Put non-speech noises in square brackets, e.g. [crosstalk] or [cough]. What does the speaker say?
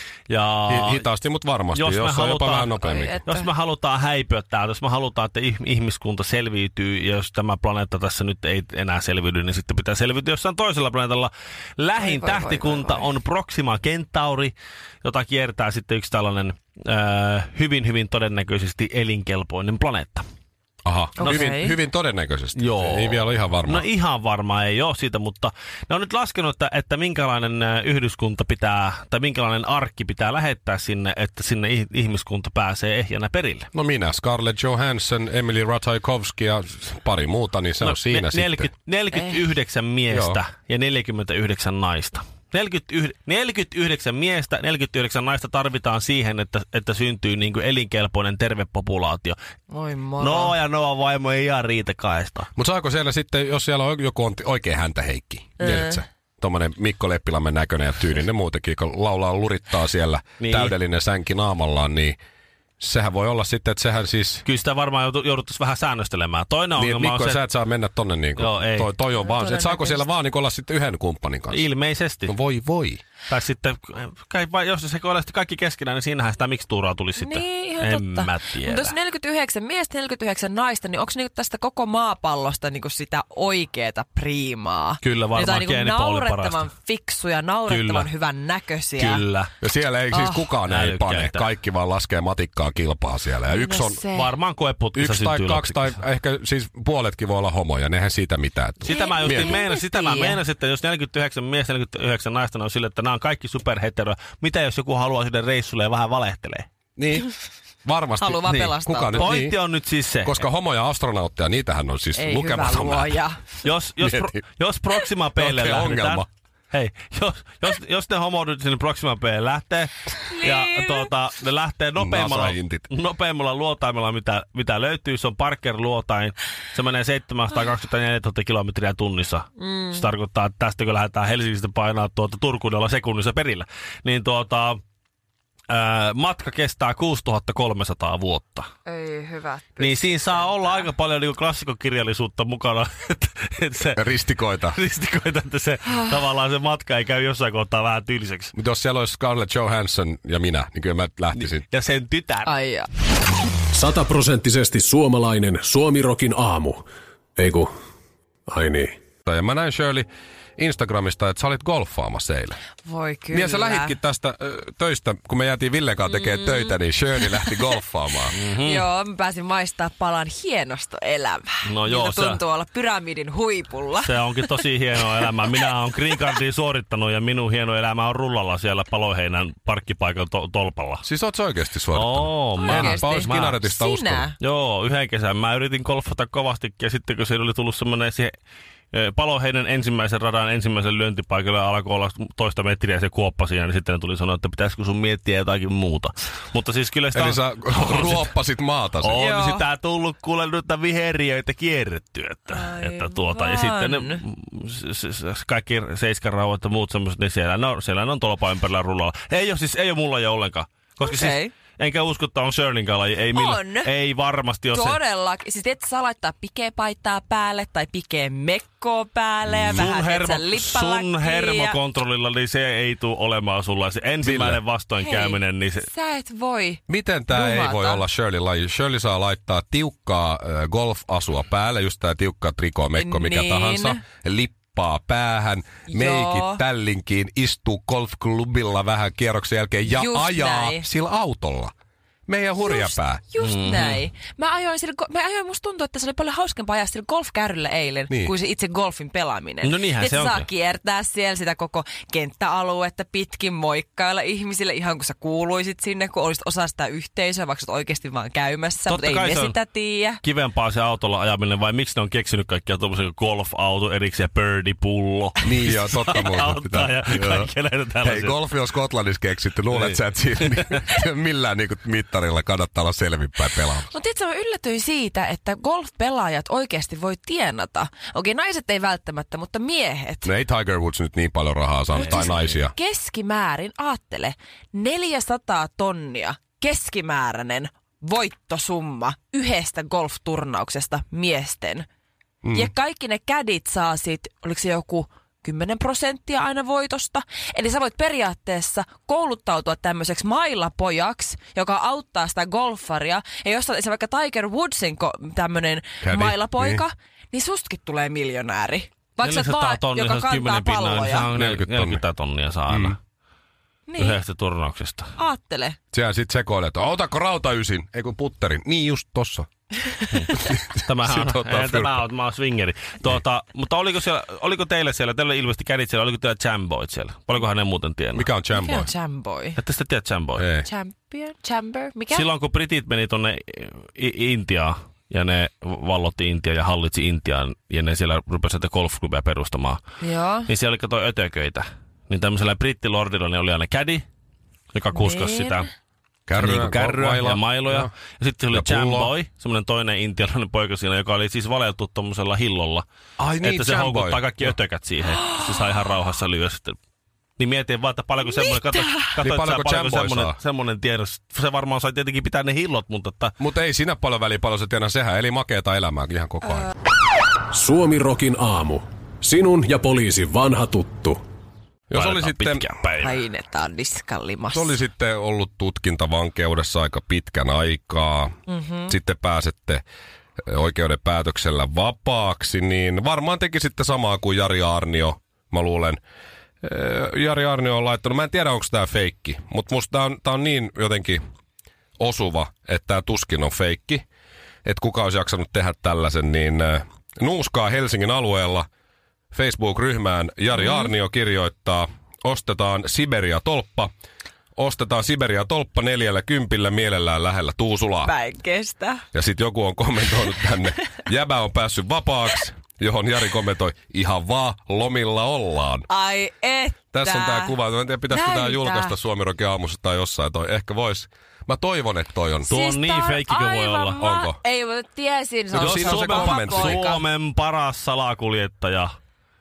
Ja Hitaasti, mutta varmasti, Jos jos, jos me on jopa halutaan- vähän nopeammin. Ai et. jos me halutaan häipyä täältä, jos me halutaan, että ih- ihmiskunta selviytyy, ja jos tämä planeetta tässä nyt ei enää selviydy, niin sitten pitää selviytyä jossain toisella planeetalla. Lähin Voi, voi, tähtikunta voi, voi, on Proxima Centauri, jota kiertää sitten yksi tällainen äh, hyvin, hyvin todennäköisesti elinkelpoinen planeetta. Aha, No Okei. hyvin, hyvin todennäköisesti. Joo. Ei vielä ole ihan varma. No ihan varmaan ei ole siitä, mutta ne on nyt laskenut, että, että minkälainen ö, yhdyskunta pitää, tai minkälainen arkki pitää lähettää sinne, että sinne ih- ihmiskunta pääsee ehjänä perille. No minä, Scarlett Johansson, Emily Ratajkowski ja pari muuta, niin se no, on siinä Eh. ne- 40, 49 miestä Joo. ja 49 naista. 49, 49 miestä, 49 naista tarvitaan siihen, että, että syntyy niin kuin elinkelpoinen terve populaatio. Voi moro. No ja Noa vaimo ei ihan riitä kaesta. Mutta saako siellä sitten, jos siellä on joku on oikein häntä Heikki, Öö. tiedätkö? Tuommoinen Mikko Leppilammen näköinen ja [laughs] tyylinen muutenkin, kun laulaa lurittaa siellä Niin. niin. täydellinen sänki naamallaan, niin sehän voi olla sitten, että sehän siis... Kyllä sitä varmaan joutu- jouduttaisiin vähän säännöstelemään. Toinen Niin, ongelma että on Mikko, se, sä et saa mennä tonne niin kuin, Joo, ei. toi, toi on vaan, että saako todennäköisesti. siellä vaan niin olla sitten yhden kumppanin kanssa? ilmeisesti. No voi voi. Tai sitten, kai, vai jos se kohdalla kaikki keskenään, niin siinähän sitä mikstuuraa tulisi sitten. Niin, ihan en totta. mä Mutta tiedä. jos 49 miestä, 49 naista, niin onko niinku tästä koko maapallosta niinku sitä oikeeta priimaa? Kyllä varmaan Jotain niinku geenipooli naurettavan parasta. fiksuja, naurettavan Kyllä. hyvän näköisiä. Kyllä. Ja siellä ei siis Ah. kukaan ei Älykkäitä. pane, kaikki vaan laskee matikkaa kilpaa siellä. Ja yksi No on, se. Varmaan koeputkissa yksi tai syntyy kaksi tai lapsi. ehkä siis puoletkin voi olla homoja, nehän siitä mitään tule. Sitä mä just Mieti. meinasin, sitä mä Mietin. meinasin, että jos 49 miestä, 49 naista ne on sille, että nämä on kaikki superheteroja. Mitä jos joku haluaa sinne reissulle ja vähän valehtelee? Niin. Varmasti. Haluaa niin. pelastaa. Kuka nyt, Pointti niin. on nyt siis se, Koska homoja astronautteja, niitähän on siis Ei hyvä lukematon määrä. luoja. jos, jos, pro, Mieti. jos Proxima Pelle Oikea lähdetään, ongelma. Hei, jos, jos, jos ne homoudut sinne Proxima P lähtee, ja tuota, ne lähtee nopeimmalla, NASA-intit. nopeimmalla luotaimella, mitä, mitä löytyy. Se on Parker-luotain. Se menee 724 000 kilometriä tunnissa. Mm. Se tarkoittaa, että tästä kun lähdetään Helsingistä painaa tuota Turkuun, niin ollaan sekunnissa perillä. Niin tuota, ää, matka kestää 6300 vuotta. Ei hyvä. Niin siinä saa olla aika paljon niin klassikokirjallisuutta mukana, [laughs] että et se [laughs] Ristikoita. ristikoita, että se tavallaan se matka ei käy jossain kohtaa vähän tylsäksi. Mutta jos siellä olisi Scarlett Johansson ja minä, niin kyllä mä lähtisin. Ja sen tytär. Ai jaa. Sataprosenttisesti suomalainen Suomirokin aamu. Ei ku, ai niin. Ja mä näin Shirley Instagramista, että sä olit golfaamassa eilen. Voi kyllä. Kyllä. Niin ja sä lähitkin tästä ö, töistä, kun me jäätiin Villen kanssa tekemään mm. töitä, niin Shirley lähti golfaamaan. Mm. Joo, mä pääsin maistaa palan hienosta elämää. No joo, Miltä se- tuntuu olla pyramidin huipulla. Se onkin tosi hienoa elämää. Minä olen Green Cardin suorittanut ja minun hieno elämä on rullalla siellä Paloheinän parkkipaikan to- tolpalla. siis oot sä oikeasti suorittanut? Oo, mä, En Oikeesti? Paus Kinaretista uskonut. Sinä? Joo, yhden kesän. Mä yritin golfata kovasti ja sitten kun se oli tullut semmoinen siihen ö, Paloheinän ensimmäisen radan ensimmäisen lyöntipaikalle ja alkoi olla toista metriä se kuoppa siinä, niin sitten ne tuli sanoa, että pitäisikö sun miettiä jotakin muuta. Mutta siis kyllä sitä... Eli sä [laughs] ruoppasit maata sen. On Joo. sitä tullut kuule noita viheriöitä kierrettyä. Että, että tuota, ja sitten ne, Aivan. mm, s- s- s- kaikki seiskarauvat ja muut semmoiset, niin siellä, no, siellä ne on tolpa ympärillä rullalla. Ei ole siis, ei ole mulla jo ollenkaan. Koska Okei. siis, enkä usko, että on Shirleyn laji. Ei, On. ei varmasti ole se. Todellakin. Siis et saa laittaa pikeä paitaa päälle tai pikeä mekkoa päälle ja vähän hermo, sun hermokontrollilla, niin se ei tule olemaan sulla. Se ensimmäinen vastoinkäyminen, niin se... Sä et voi. Miten tämä ei Jumata. voi olla Shirley laji? Shirley saa laittaa tiukkaa ö, golf-asua päälle, just tämä tiukka trikomekko, mikä Niin. tahansa, lippaa päähän, Joo. meikit tällinkiin, istuu golfklubilla vähän kierroksen jälkeen ja Just ajaa näin. sillä autolla. Meidän hurja pää. Just mm-hmm. näin. Mä ajoin, sillä, go- mä ajoin, musta tuntuu, että se oli paljon hauskempaa ajaa sillä golfkärryllä eilen, Niin. niin. kuin se itse golfin pelaaminen. No niinhän Et se sä saa onkin. kiertää siellä sitä koko kenttäaluetta pitkin moikkailla ihmisille, ihan kun sä kuuluisit sinne, kun olisit osa sitä yhteisöä, vaikka sä oot oikeasti vaan käymässä, Totta mutta ei kai ne se on. sitä tiedä. kivempaa se autolla ajaminen vai miksi ne on keksinyt kaikkia tuommoisia golf-auto erikseen birdie-pullo? Niin joo, totta muuta Auttaa ja kaikkea näitä Hei, tällaisia. golfi on Skotlannissa keksitty. Luulet Niin. sä, että siinä [laughs] millään niinku mittarilla kannattaa olla selvinpäin pelaamassa. No tiedätkö, mä yllätyin siitä, että golfpelaajat oikeasti voi tienata. Okei, naiset ei välttämättä, mutta miehet. No ei Tiger Woods nyt niin paljon rahaa saanut, tai naisia. Keskimäärin, aattele, 400 tonnia keskimääräinen voittosumma yhdestä golfturnauksesta miesten. Mm. Ja kaikki ne kädit saa sit, oliko se joku 10 prosenttia aina voitosta. Eli sä voit periaatteessa kouluttautua tämmöiseksi mailapojaksi, joka auttaa sitä golfaria. Ja jos sä- se vaikka Tiger Woodsin ko- tämmönen Kädi, mailapoika, niin. niin sustakin tulee miljonääri. Vaikka sä oot 400 vaan, tonnia, joka se on kantaa 10 pinnaa, niin palloja. sehän on 40 40, tonnia. 40 tonnia saa aina Niin. yhdestä [laughs] turnauksesta. Aattele. Sehän sit sekoilee, että otako rautaysin, ei kun putterin. Niin just tossa. Tämähän Sit on, ottaa ei, tämä fyrkkaa. on, mä oon swingeri. Tuota, Niin. mutta oliko, siellä, oliko teillä siellä, teillä oli ilmeisesti kädit siellä, oliko teillä jamboit siellä? Paljonkohan ne muuten tienaa? Mikä on Mikä jamboy? on jamboy? Ette sitä tiedä jamboy? Ei. Champion? Chamber? Mikä? Silloin kun britit meni tonne I- I- Intiaan ja ne vallotti Intiaa ja hallitsi Intiaan ja ne siellä rupesi näitä golfklubeja perustamaan, Joo. niin siellä oli kato ötököitä. Niin tämmöisellä brittilordilla ne oli aina kädi, joka kuskasi Niin. sitä Kärryä, niin kärryä mailaa. ja mailoja. Joo. Ja sitten oli Ja pulloa. Jamboy, semmoinen toinen intialainen poika siinä, joka oli siis valeltu tommosella hillolla. Ai niin, että se Jamboy. houkuttaa kaikki ötökät siihen. Se saa ihan rauhassa lyödä sitten. Niin mietin vaan, että paljonko semmoinen, kato, kato Niin niin paljonko paljonko, paljonko Jamboy semmoinen, saa? semmoinen tiedos. Se varmaan sai tietenkin pitää ne hillot, mutta että Mutta ei siinä paljon väliä paljon se tiedä, sehän eli makeeta elämää ihan koko ajan. Suomirokin aamu. Sinun ja poliisin vanha tuttu. Jos oli vaihdetaan sitten, pitkään päivään. Painetaan niskan se limassa. oli sitten ollut tutkintavankeudessa aika pitkän aikaa, Mhm. mm-hmm. sitten pääsette oikeuden päätöksellä vapaaksi, niin varmaan tekisitte samaa kuin Jari Arnio, mä luulen. Öö, Jari Arnio on laittanut, mä en tiedä onko tämä feikki, mutta musta tää on, tää on niin jotenkin osuva, että tämä tuskin on feikki. Että kuka olisi jaksanut tehdä tällaisen, niin ö, nuuskaa Helsingin alueella Facebook-ryhmään Jari Arnio kirjoittaa, ostetaan Siberia-tolppa, ostetaan Siberia-tolppa neljällä kympillä mielellään lähellä Tuusulaa. Päin kestä. Ja sitten joku on kommentoinut tänne, jäbä on päässyt vapaaksi, johon Jari kommentoi, ihan vaan lomilla ollaan. Ai että. Tässä on tämä kuva, mä en tiedä pitäisikö tämä Näytä. julkaista Suomirokin aamussa tai jossain toi. Ehkä vois. Mä toivon, että toi on. Tuo on niin Siis tää feikki kuin voi aivan olla. Ma- Onko? Ei, mutta tiesin. Se No on siinä on se kova kommentti. poika. Suomen paras salakuljettaja.